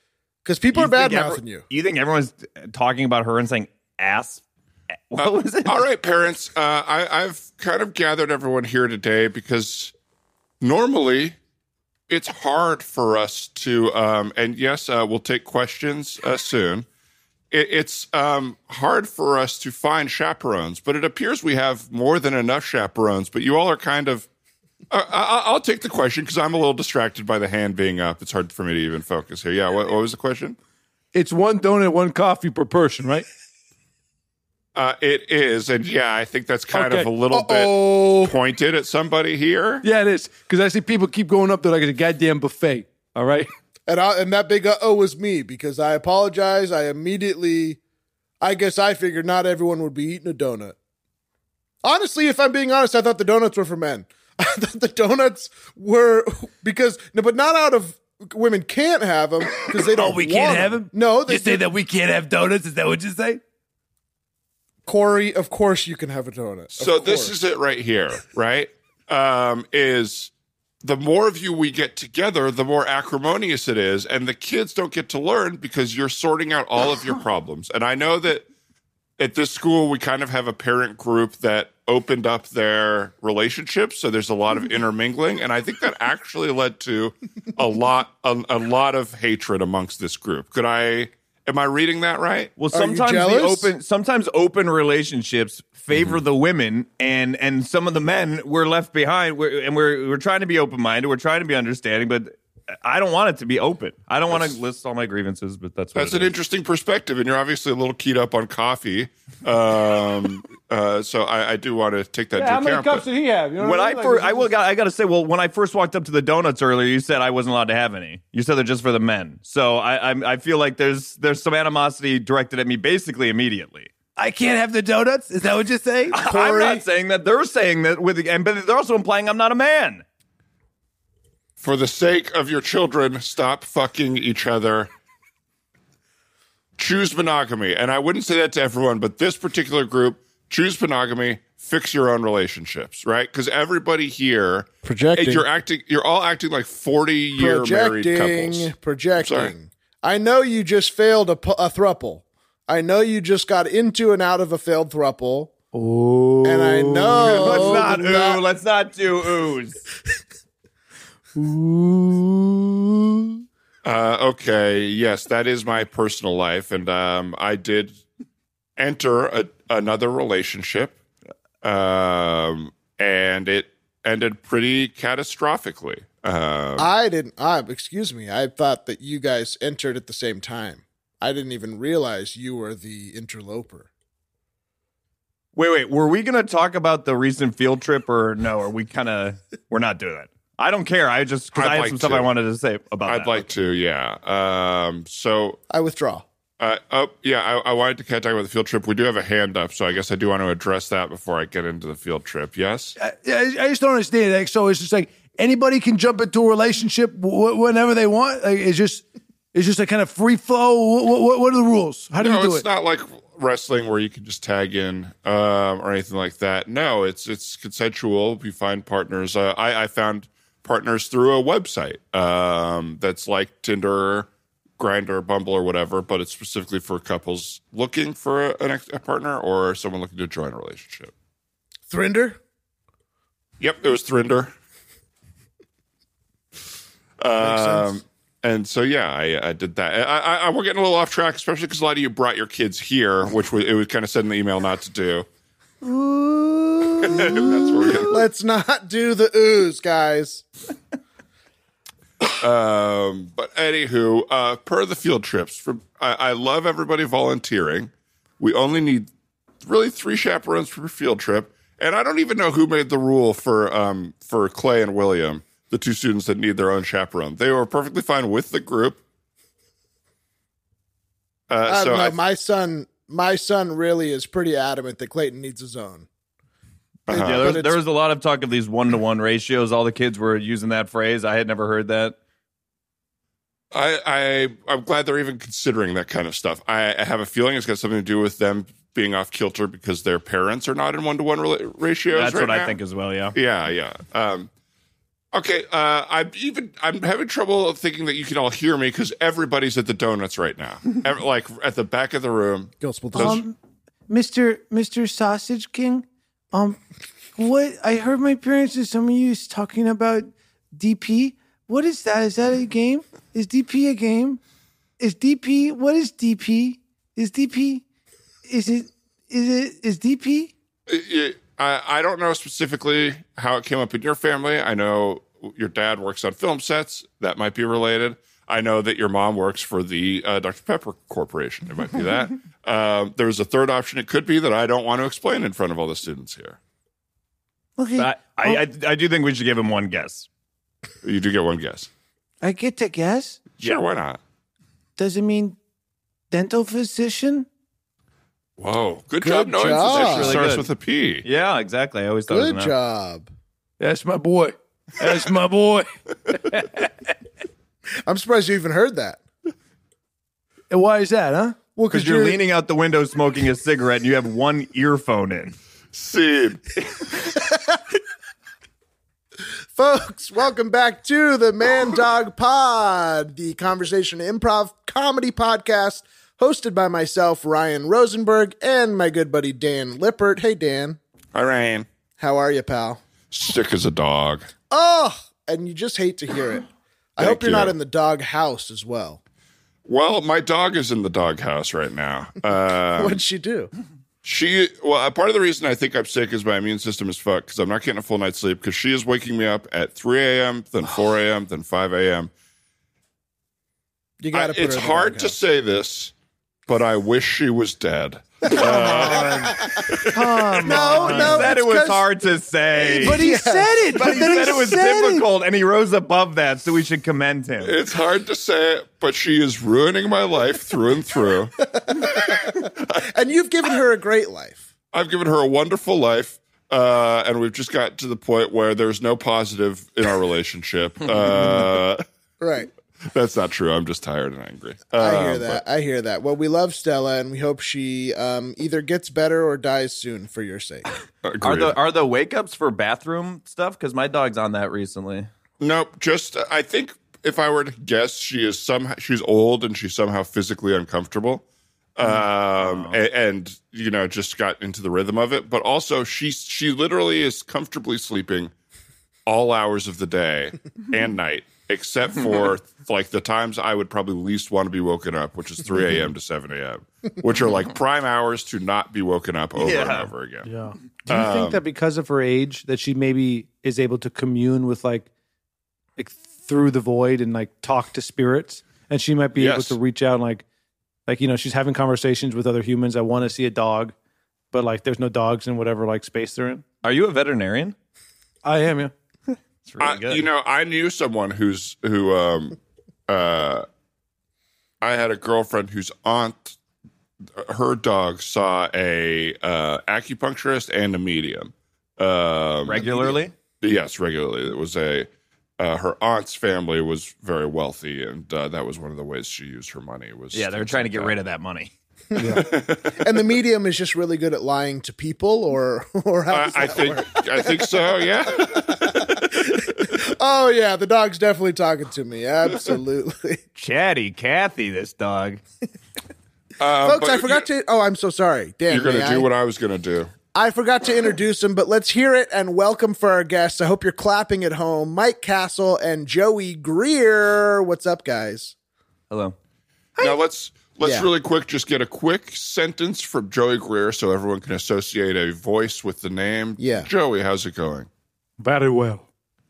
because people You are think bad every- mouthing you. You think everyone's talking about her and saying ass? What was it? All right, parents. Uh, I, I've kind of gathered everyone here today because normally it's hard for us to, um, and yes, uh, we'll take questions uh, soon. It, it's um, hard for us to find chaperones, but it appears we have more than enough chaperones. But you all are kind of. Uh, I, I'll take the question because I'm a little distracted by the hand being up. It's hard for me to even focus here. Yeah, what, what was the question? It's one donut, one coffee per person, right? Uh, it is, and yeah, I think that's kind of Okay. a little bit. Oh, pointed at somebody here. Yeah, it is. Because I see people keep going up there like it's a goddamn buffet. All right. and I, and that big uh oh was me because I apologize. I immediately, I guess I figured not everyone would be eating a donut. Honestly, if I'm being honest, I thought the donuts were for men. I thought the donuts were because, no, but not out of women can't have them because they don't. Oh, we can't want have 'em? No, they that we can't have donuts? Is that what you say? Corey. Of course, you can have a donut. Of So this course. is it right here, right? um, is the more of you we get together, the more acrimonious it is, and the kids don't get to learn because you're sorting out all of your problems. And I know that at this school we kind of have a parent group that opened up their relationships, so there's a lot Mm-hmm. of intermingling, and I think that actually led to a lot a, a lot of hatred amongst this group. Could I? Am I reading that right? Well, Are you sometimes the jealous? open sometimes open relationships favor the women, and and some of the men we're left behind. We're, and we're we're trying to be open minded. We're trying to be understanding, but I don't want it to be open. I don't want to list all my grievances, but that's what That's it an is. interesting perspective, and you're obviously a little keyed up on coffee. Um, uh, so I, I do want to take that into account. but- he have? You When Oh I first, I will, got, I got to say, well, when I first walked up to the donuts earlier, you said I wasn't allowed to have any. You said they're just for the men. So I, I, I feel like there's there's some animosity directed at me basically immediately. I can't have the donuts. Is that what you say? I'm Corey? not saying that they're saying that with, and but they're also implying I'm not a man. for the sake of your children, stop fucking each other. choose monogamy, and I wouldn't say that to everyone, but this particular group, choose monogamy. Fix your own relationships, right? Because everybody here, Projecting. you're acting, you're all acting like forty-year married couples. projecting, projecting. I know you just failed a, pu- a thruple. I know you just got into and out of a failed thruple. Oh, and I know. Let's Oh, not that ooh. that- Let's not do oohs. Uh, okay, yes, that is my personal life, and um, I did enter a, another relationship, um, and it ended pretty catastrophically. Um, I didn't. I excuse me. I thought that you guys entered at the same time. I didn't even realize you were the interloper. Wait, wait. Were we going to talk about the recent field trip or no? Are we kind of we're not doing it? I don't care. I just 'cause I'd I had like some stuff to. I wanted to say about. I'd that. like to, yeah. Um, so, I withdraw. uh, oh, yeah, I, I wanted to kind of talk about the field trip. We do have a hand up, so I guess I do want to address that before I get into the field trip. Yes, I, I just don't understand. Like, so it's just like anybody can jump into a relationship wh- whenever they want. Like, it's just it's just a kind of free flow. What, what, what are the rules? How do no, you do it's it? not like wrestling where you can just tag in um, or anything like that. No, it's it's consensual. You find partners. Uh, I, I found partners through a website um, that's like Tinder, Grinder, Bumble, or whatever, but it's specifically for couples looking for a, an ex- a partner or someone looking to join a relationship. Thrinder? Yep, it was Thrinder. um, sense. and so yeah, I, I did that. I, I, I we're getting a little off track, especially because a lot of you brought your kids here, which was, it was kind of said in the email not to do. That's where we get- Let's not do the ooze, guys. um, but anywho, uh, per the field trips, from I, I love everybody volunteering. We only need really three chaperones per field trip, and I don't even know who made the rule for um, for Clay and William, the two students that need their own chaperone. They were perfectly fine with the group. Uh, I so don't know. I, my son, my son really is pretty adamant that Clayton needs his own. Yeah, But there was, it's- there was a lot of talk of these one to one ratios. All the kids were using that phrase. I had never heard that. I, I I'm glad they're even considering that kind of stuff. I, I have a feeling it's got something to do with them being off kilter because their parents are not in one to one ratios. That's right what I now. think as well. Yeah. Yeah, yeah. Um, okay, uh, I'm even I'm having trouble thinking that you can all hear me because everybody's at the donuts right now, Ev- like at the back of the room. Um, Mr. Mr. Sausage King, um, what I heard my parents and some of you is talking about DP. What is that? Is that a game? Is DP a game? Is DP what is DP? Is DP is it is it is DP? I, I don't know specifically how it came up in your family. I know your dad works on film sets; that might be related. I know that your mom works for the uh, Dr. Pepper Corporation. It might be that. um, there's a third option. It could be that I don't want to explain in front of all the students here. Okay. Oh, I, I, I, I do think we should give him one guess. You do get one guess. I get to guess. Sure, why not? Does it mean dental physician? Whoa, good, Good job knowing job. physician Really starts good. with a P. Yeah, exactly. I always thought it Good was an app. job. That's my boy. That's my boy. I'm surprised you even heard that. And why is that, huh? Well, Because you're leaning out the window smoking a cigarette and you have one earphone in. Seed. Folks, welcome back to the Man Dog Pod, the conversation improv comedy podcast hosted by myself, Ryan Rosenberg, and my good buddy Dan Lippert. Hey, Dan, All right. how are you, pal? Sick as a dog. Oh, and you just hate to hear it. I hope Thank you're not you. in the dog house as well. Well, my dog is in the doghouse right now. Um, Uh, What'd she do? she, well, part of the reason I think I'm sick is my immune system is fucked because I'm not getting a full night's sleep because she is waking me up at 3 a.m., then 4 a.m., then 5 a.m. You got to I- put It's her in the hard dog to house. say this, but I wish she was dead. Come No, on. no, said it's it was 'cause- hard to say. But he Yeah. said it. But, he then said it was said it. difficult and he rose above that, so we should commend him. It's hard to say it, but she is ruining my life through and through. And you've given her a great life. I've given her a wonderful life, uh, and we've just got to the point where there's no positive in our relationship. Uh, Right. that's not true. I'm just tired and angry. I Uh, hear that. I hear that. Well, we love Stella, and we hope she um, either gets better or dies soon for your sake. Are Um, agreed. the are the wake ups for bathroom stuff? Because my dog's on that recently. nope. Just uh, I think if I were to guess, she is somehow she's old and she's somehow physically uncomfortable. Um a- and, you know just got into the rhythm of it, but also she she literally is comfortably sleeping all hours of the day and night, except for like the times I would probably least want to be woken up, which is 3 a.m. to 7 a.m., which are like prime hours to not be woken up over and Yeah. over again. Yeah. Do you think that because of her age that she maybe is able to commune with like like through the void and like talk to spirits and she might be able Yes. to reach out and like Like you know, she's having conversations with other humans. I want to see a dog, but like there's no dogs in whatever like space they're in. Are you a veterinarian? I am, yeah. It's really I- good. Uh, You know, I knew someone who's who. Um, uh, I had a girlfriend whose aunt, her dog saw a uh, acupuncturist and a medium. Um, regularly. Yes, regularly. It was a. Uh, her aunt's family was very wealthy, and uh, that was one of the ways she used her money. Was Yeah, they're trying to get rid of that money. And the medium is just really good at lying to people, or or how I, does I that think. work? I think so. Yeah. Oh yeah, the dog's definitely talking to me. Absolutely, Chatty Cathy, this dog. Uh, folks. but I forgot you- to. Oh, I'm so sorry, Dan. You're may gonna do I? what I was gonna do. I forgot to introduce him, but let's hear it and welcome for our guests. I hope you're clapping at home, Mike Castle and Joey Greer. What's up, guys? Hello. Now let's let's Yeah. really quick just get a quick sentence from Joey Greer so everyone can associate a voice with the name. Yeah. Joey, how's it going? Very well.